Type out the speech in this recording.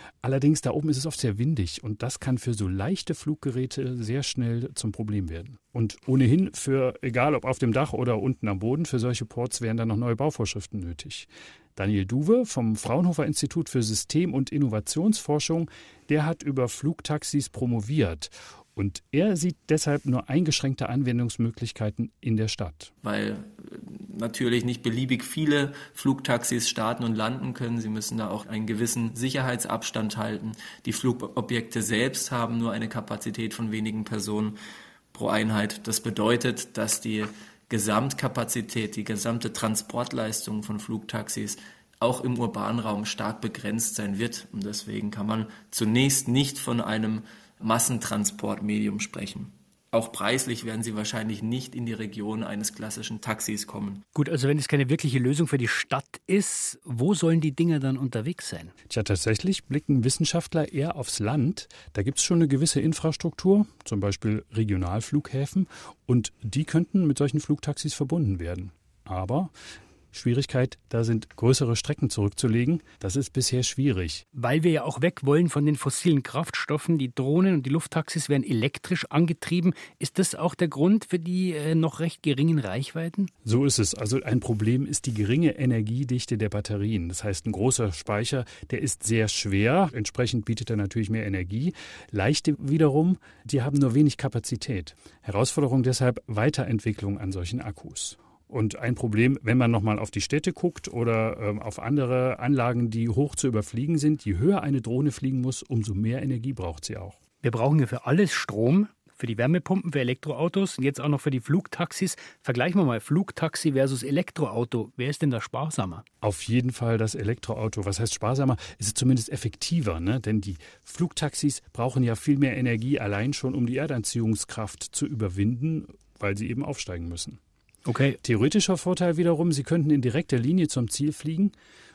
Allerdings da oben ist es oft sehr windig und das kann für so leichte Fluggeräte sehr schnell zum Problem werden. Und ohnehin für, egal ob auf dem Dach oder unten am Boden, für solche Ports wären dann noch neue Bauvorschriften nötig. Daniel Duwe vom Fraunhofer Institut für System- und Innovationsforschung, der hat über Flugtaxis promoviert und er sieht deshalb nur eingeschränkte Anwendungsmöglichkeiten in der Stadt. Weil äh, natürlich nicht beliebig viele Flugtaxis starten und landen können. Sie müssen da auch einen gewissen Sicherheitsabstand halten. Die Flugobjekte selbst haben nur eine Kapazität von wenigen Personen pro Einheit. Das bedeutet, dass die Gesamtkapazität, die gesamte Transportleistung von Flugtaxis auch im urbanen Raum stark begrenzt sein wird. Und deswegen kann man zunächst nicht von einem Massentransportmedium sprechen. Auch preislich werden sie wahrscheinlich nicht in die Region eines klassischen Taxis kommen. Gut, also wenn es keine wirkliche Lösung für die Stadt ist, wo sollen die Dinger dann unterwegs sein? Tja, tatsächlich blicken Wissenschaftler eher aufs Land. Da gibt es schon eine gewisse Infrastruktur, zum Beispiel Regionalflughäfen, und die könnten mit solchen Flugtaxis verbunden werden. Aber Schwierigkeit, da sind größere Strecken zurückzulegen. Das ist bisher schwierig. Weil wir ja auch weg wollen von den fossilen Kraftstoffen. Die Drohnen und die Lufttaxis werden elektrisch angetrieben. Ist das auch der Grund für die äh, noch recht geringen Reichweiten? So ist es. Also ein Problem ist die geringe Energiedichte der Batterien. Das heißt, ein großer Speicher, der ist sehr schwer. Entsprechend bietet er natürlich mehr Energie. Leichte wiederum, die haben nur wenig Kapazität. Herausforderung deshalb Weiterentwicklung an solchen Akkus. Und ein Problem, wenn man nochmal auf die Städte guckt oder ähm, auf andere Anlagen, die hoch zu überfliegen sind, je höher eine Drohne fliegen muss, umso mehr Energie braucht sie auch. Wir brauchen ja für alles Strom, für die Wärmepumpen, für Elektroautos und jetzt auch noch für die Flugtaxis. Vergleichen wir mal Flugtaxi versus Elektroauto. Wer ist denn da sparsamer? Auf jeden Fall das Elektroauto. Was heißt sparsamer? Es ist zumindest effektiver, ne? denn die Flugtaxis brauchen ja viel mehr Energie allein schon, um die Erdanziehungskraft zu überwinden, weil sie eben aufsteigen müssen. Okay. Theoretischer Vorteil wiederum, Sie könnten in direkter Linie zum Ziel fliegen.